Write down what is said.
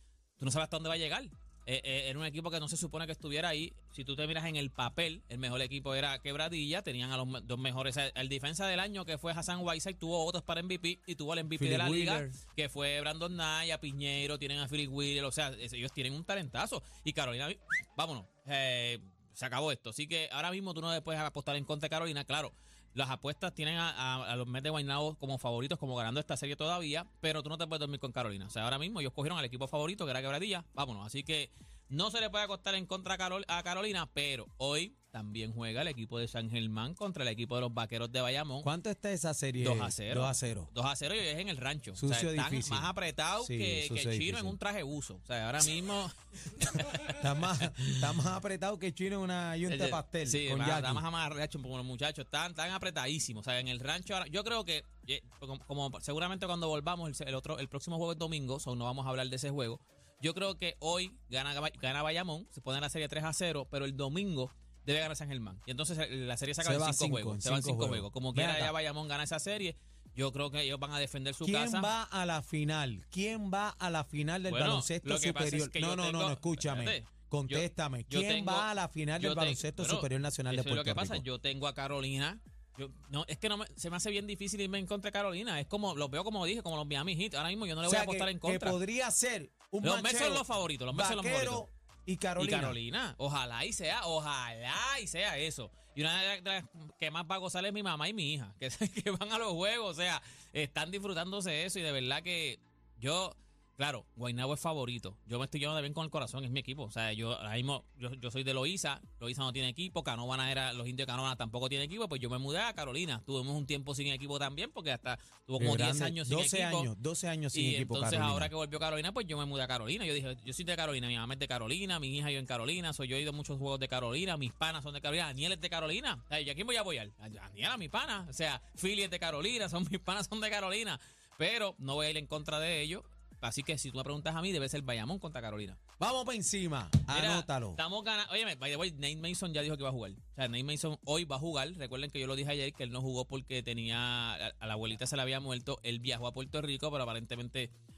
tú no sabes hasta dónde va a llegar. Eh, eh, era un equipo que no se supone que estuviera ahí. Si tú te miras en el papel, el mejor equipo era Quebradilla. Tenían a los me- dos mejores. O sea, el defensa del año que fue Hassan Whiteside tuvo otros para MVP y tuvo el MVP de la Philip liga Wheeler. que fue Brandon Naya, Piñero, tienen a Philip Wheeler, o sea, es- ellos tienen un talentazo. Y Carolina, vámonos, eh, se acabó esto. Así que ahora mismo tú no le puedes apostar en contra de Carolina, claro. Las apuestas tienen a, a- a los Mets de Guaynabo como favoritos, como ganando esta serie todavía, pero tú no te puedes dormir con Carolina. O sea, ahora mismo ellos cogieron al equipo favorito, que era Quebradilla, vámonos. Así que no se le puede acostar en contra a, Carol- a Carolina, pero hoy también juega el equipo de San Germán contra el equipo de los Vaqueros de Bayamón. ¿Cuánto está esa serie? 2 a 0. 2 a 0. 2 a 0 y es en el rancho. o Sucio sea, están difícil. más apretados Sí, que, que sucio chino difícil. en un traje uso. O sea, ahora mismo. Está más, está más apretado que Chino en una yunta de pastel. Sí, con va- Jackie. está más amarracho como los muchachos. Están, están apretadísimos. O sea, en el rancho ahora. Yo creo que. eh, como- como seguramente cuando volvamos, el, se- el otro, el próximo juego es domingo, so no vamos a hablar de ese juego. Yo creo que hoy gana, gana Bayamón, se pone en la serie 3 a 0, pero el domingo debe ganar San Germán. Y entonces eh, la serie se acaba Se va a en 5 cinco, juegos. en Se van cinco 5 juegos. juegos. Como Ven quiera acá. ya Bayamón gana esa serie, yo creo que ellos van a defender su ¿Quién casa. va a la final? ¿Quién va a la final del Bueno, baloncesto lo que pasa es superior? que no, yo no, no, tengo- no, escúchame. espérate, contéstame. yo ¿Quién tengo- va a la final yo del te- baloncesto bueno, superior nacional de Eso es Puerto lo que pasa. Rico? Yo tengo a Carolina. Yo, no, es que no me- se me hace bien difícil irme en contra de Carolina. Es como, los veo como dije, como los Miami Heat. Ahora mismo yo no le O voy sea, a apostar que, en que contra. podría ser un los Mets macheo son los favoritos. Los Mets son los favoritos. vaquero y Y Carolina. Carolina, ojalá y sea, ojalá y sea eso. Y una de las- de las que más va a gozar es mi mamá y mi hija, que, se- que van a los juegos, o sea, están disfrutándose de eso y de verdad que yo, claro, Guaynabo es favorito. Yo me estoy llevando bien con el corazón, es mi equipo. O sea, yo ahora mismo, yo, yo soy de Loíza, Loíza no tiene equipo, Canovana era, los indios de Canovana tampoco tienen equipo, pues yo me mudé a Carolina. Tuvimos un tiempo sin equipo también, porque hasta tuvo como Grande, 10 años sin 12 equipo años, 12 años sin y equipo entonces Carolina. ahora que volvió Carolina, pues yo me mudé a Carolina. Yo dije, yo soy de Carolina, mi mamá es de Carolina, mi hija yo en Carolina, soy yo he ido a muchos juegos de Carolina, mis panas son de Carolina, Daniel es de Carolina. O sea, ¿Y a quién voy a apoyar? A Daniel, a mi pana. O sea, Philly es de Carolina, son mis panas son de Carolina. Pero no voy a ir en contra de ellos. Así que si tú me preguntas a mí, debe ser Bayamón contra Carolina. Vamos para encima. Mira, Ah, Anótalo. Estamos ganando. Oye, by the way, Nate Mason ya dijo que va a jugar. O sea, Nate Mason hoy va a jugar. Recuerden que yo lo dije ayer que él no jugó porque tenía. A, a la abuelita se le había muerto. Él viajó a Puerto Rico, pero aparentemente